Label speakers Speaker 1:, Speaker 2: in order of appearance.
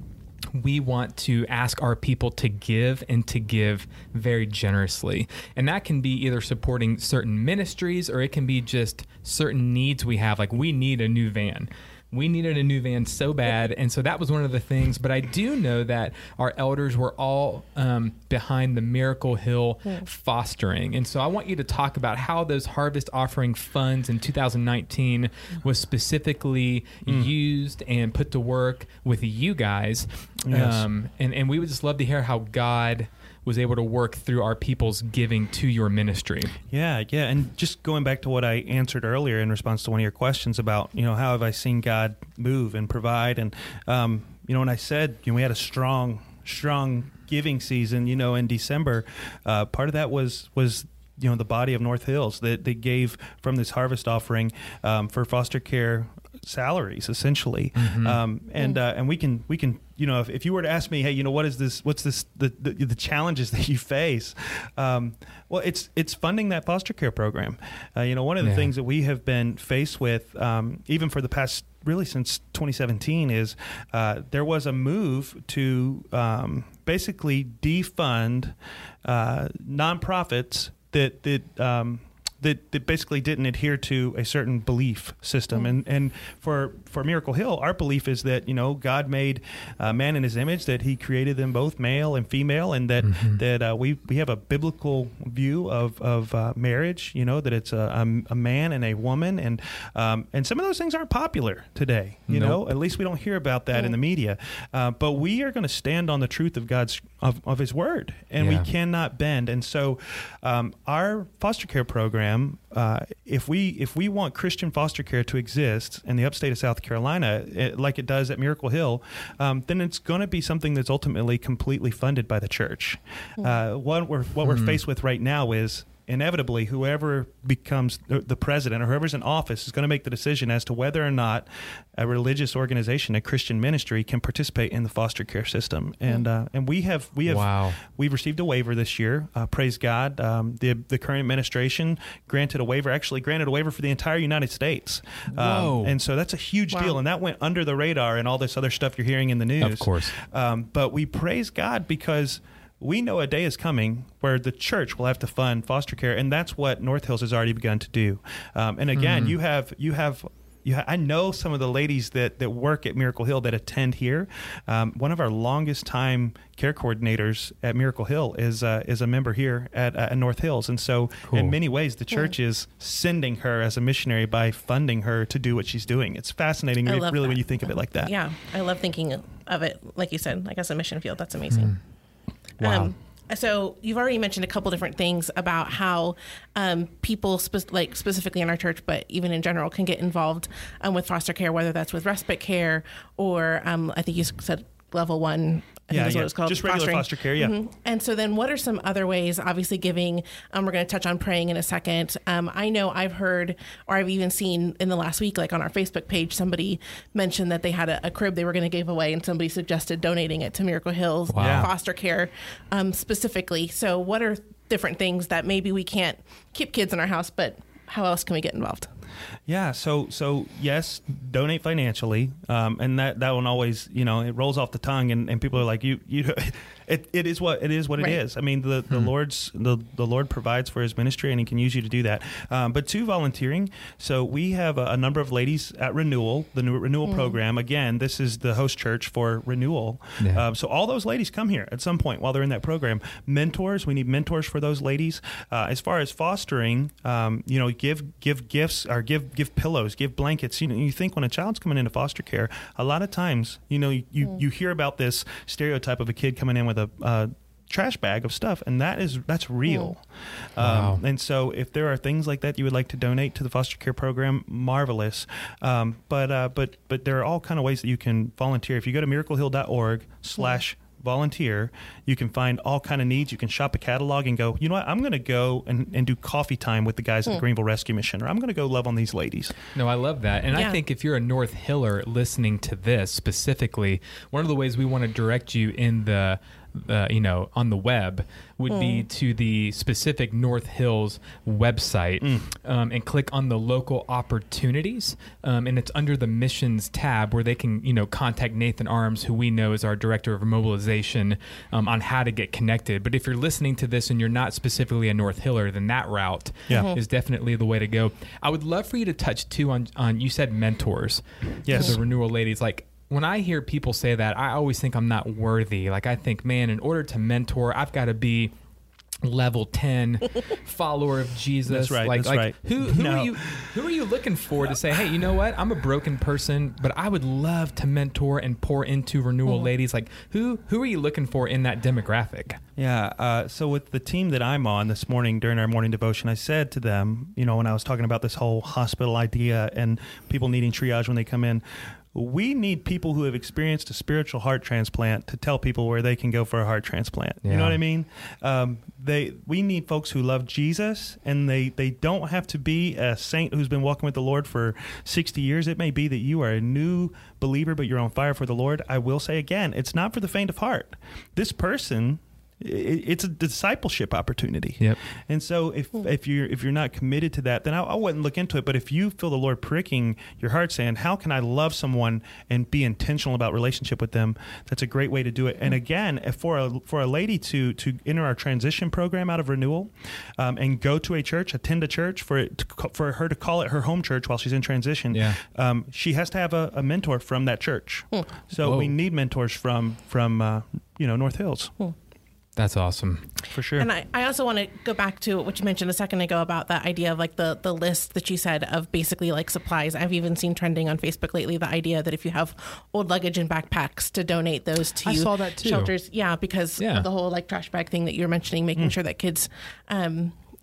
Speaker 1: we want to ask our people to give and to give very generously. And that can be either supporting certain ministries or it can be just certain needs we have. Like, we need a new van. We needed a new van so bad. And so that was one of the things. But I do know that our elders were all um, behind the Miracle Hill fostering. And so I want you to talk about how those harvest offering funds in 2019 was specifically used and put to work with you guys.
Speaker 2: Yes.
Speaker 1: Um, and, and we would just love to hear how God was able to work through our people's giving to your ministry.
Speaker 2: Yeah, yeah, and just going back to what I answered earlier in response to one of your questions about, you know, how have I seen God move and provide, and um, you know, when I said you know, we had a strong, strong giving season, you know, in December, uh, part of that was was you know the body of North Hills that they gave from this harvest offering um, for foster care salaries essentially. Um, and uh, and we can we can you know if, if you were to ask me hey you know what is this what's this the the, the challenges that you face? Um, well it's it's funding that foster care program. Uh, you know one of the
Speaker 1: Yeah.
Speaker 2: things that we have been faced with um, even for the past really since 2017 is uh, there was a move to um, basically defund uh, nonprofits that that um, that, that basically didn't adhere to a certain belief system. And and for for Miracle Hill, our belief is that you know God made uh, man in His image, that He created them both male and female, and that that uh, we we have a biblical view of of uh, marriage. You know that it's a, a, a man and a woman, and um, and some of those things aren't popular today. You
Speaker 1: Nope.
Speaker 2: know, at least we don't hear about that in the media. Uh, but we are going to stand on the truth of God's of, of His Word, and
Speaker 1: Yeah.
Speaker 2: we cannot bend. And so, um, our foster care program, uh, if we if we want Christian foster care to exist in the upstate of South Carolina, it, like it does at Miracle Hill, um, then it's going to be something that's ultimately completely funded by the church. Uh, what we're what we're faced with right now is inevitably whoever becomes the, the president or whoever's in office is going to make the decision as to whether or not a religious organization a christian ministry can participate in the foster care system. And uh, and we have we have
Speaker 1: Wow.
Speaker 2: we've received a waiver this year. Uh, praise god. Um, the the current administration granted a waiver actually granted a waiver for the entire united states. Um, and so that's a huge
Speaker 3: Wow.
Speaker 2: deal and that went under the radar and all this other stuff you're hearing in the news.
Speaker 1: Of course.
Speaker 2: um, but we praise God because we know a day is coming where the church will have to fund foster care, and that's what North Hills has already begun to do. Um, and again, you have you have. You ha- I know some of the ladies that, that work at Miracle Hill that attend here. Um, one of our longest time care coordinators at Miracle Hill is uh, is a member here at, uh, at North Hills, and so
Speaker 1: Cool.
Speaker 2: in many ways, the church is sending her as a missionary by funding her to do what she's doing. It's fascinating,
Speaker 3: I
Speaker 2: re- really, when you think of it like that.
Speaker 3: Yeah, I love thinking of it, like you said, like as a mission field. That's amazing.
Speaker 1: Wow.
Speaker 3: so you've already mentioned a couple different things about how um, people, spe- like specifically in our church, but even in general, can get involved um, with foster care, whether that's with respite care or um, I think you said level one I
Speaker 2: Yeah,
Speaker 3: think that's
Speaker 2: yeah.
Speaker 3: what it's called.
Speaker 2: Just regular
Speaker 3: fostering.
Speaker 2: foster care, yeah.
Speaker 3: Mhm. And so then what are some other ways? Obviously giving, um, we're going to touch on praying in a second. Um, I know I've heard, or I've even seen in the last week, like on our Facebook page, somebody mentioned that they had a, a crib they were going to give away and somebody suggested donating it to Miracle Hills
Speaker 1: Wow.
Speaker 3: Foster care um, specifically. So what are different things that maybe we can't keep kids in our house, but how else can we get involved?
Speaker 2: Yeah, so so yes, donate financially, um, and that that one always you know it rolls off the tongue, and, and people are like you you, it, it is what it is what
Speaker 3: Right.
Speaker 2: it is. I mean the the Lord's the the Lord provides for His ministry, and He can use you to do that. Um, but two volunteering. So we have a, a number of ladies at Renewal, the new Renewal program. Again, this is the host church for Renewal.
Speaker 1: Yeah.
Speaker 2: Um, so all those ladies come here at some point while they're in that program. Mentors, we need mentors for those ladies. Uh, as far as fostering, um, you know, give give gifts or give give pillows, give blankets. You know, you think when a child's coming into foster care, a lot of times, you know, you you, you hear about this stereotype of a kid coming in with a uh, trash bag of stuff and that is that's real.
Speaker 1: Wow.
Speaker 2: um, and so if there are things like that you would like to donate to the foster care program marvelous. Um, but uh, but but there are all kind of ways that you can volunteer. If you go to miraclehill.org slash volunteer you can find all kind of needs. You can shop a catalog and go you know what? I'm going to go and, and do coffee time with the guys at the greenville rescue mission or i'm going to go love on these ladies.
Speaker 1: No, I love that. And I think if you're a North Hiller listening to this specifically, one of the ways we want to direct you in the uh, you know, on the web would be to the specific North Hills website um, and click on the local opportunities. Um, and it's under the missions tab where they can, you know, contact Nathan Arms, who we know is our director of mobilization, um, on how to get connected. But if you're listening to this and you're not specifically a North Hiller, then that route
Speaker 2: Yeah.
Speaker 1: is definitely the way to go. I would love for you to touch too on on you said mentors.
Speaker 2: Yes.
Speaker 1: for the renewal ladies. Like when I hear people say that, I always think I'm not worthy. Like I think, man, in order to mentor, I've got to be level 10 follower of Jesus
Speaker 2: That's right,
Speaker 1: like,
Speaker 2: that's
Speaker 1: like
Speaker 2: right.
Speaker 1: who who
Speaker 2: No.
Speaker 1: are you who are you looking for to say hey you know what I'm a broken person but I would love to mentor and pour into renewal ladies like who who are you looking for in that demographic
Speaker 2: Yeah. Uh, so with the team that I'm on this morning during our morning devotion, I said to them, you know, when I was talking about this whole hospital idea and people needing triage when they come in, we need people who have experienced a spiritual heart transplant to tell people where they can go for a heart transplant. You know what I mean? Um, they we need folks who love Jesus and they they don't have to be a saint who's been walking with the Lord for 60 years. It may be that you are a new believer but you're on fire for the Lord. I will say again, it's not for the faint of heart. This person it's a discipleship opportunity.
Speaker 1: Yep.
Speaker 2: And so if if you're if you're not committed to that, then I, I wouldn't look into it. But if you feel the Lord pricking your heart, saying, "How can I love someone and be intentional about relationship with them?" That's a great way to do it. And again, if for a for a lady to to enter our transition program out of renewal, um, and go to a church, attend a church for it to, for her to call it her home church while she's in transition,
Speaker 1: Yeah.
Speaker 2: um, she has to have a, a mentor from that church. So
Speaker 1: Whoa.
Speaker 2: we need mentors from from uh, you know North Hills
Speaker 1: that's awesome
Speaker 2: for sure.
Speaker 3: And I, I also want to go back to what you mentioned a second ago about that idea of like the, the list that you said of basically like supplies. I've even seen trending on Facebook lately the idea that if you have old luggage and backpacks to donate those to
Speaker 1: I saw that too.
Speaker 3: shelters. Yeah, because
Speaker 1: Yeah.
Speaker 3: of the whole like trash bag thing that you were mentioning, making sure that kids um,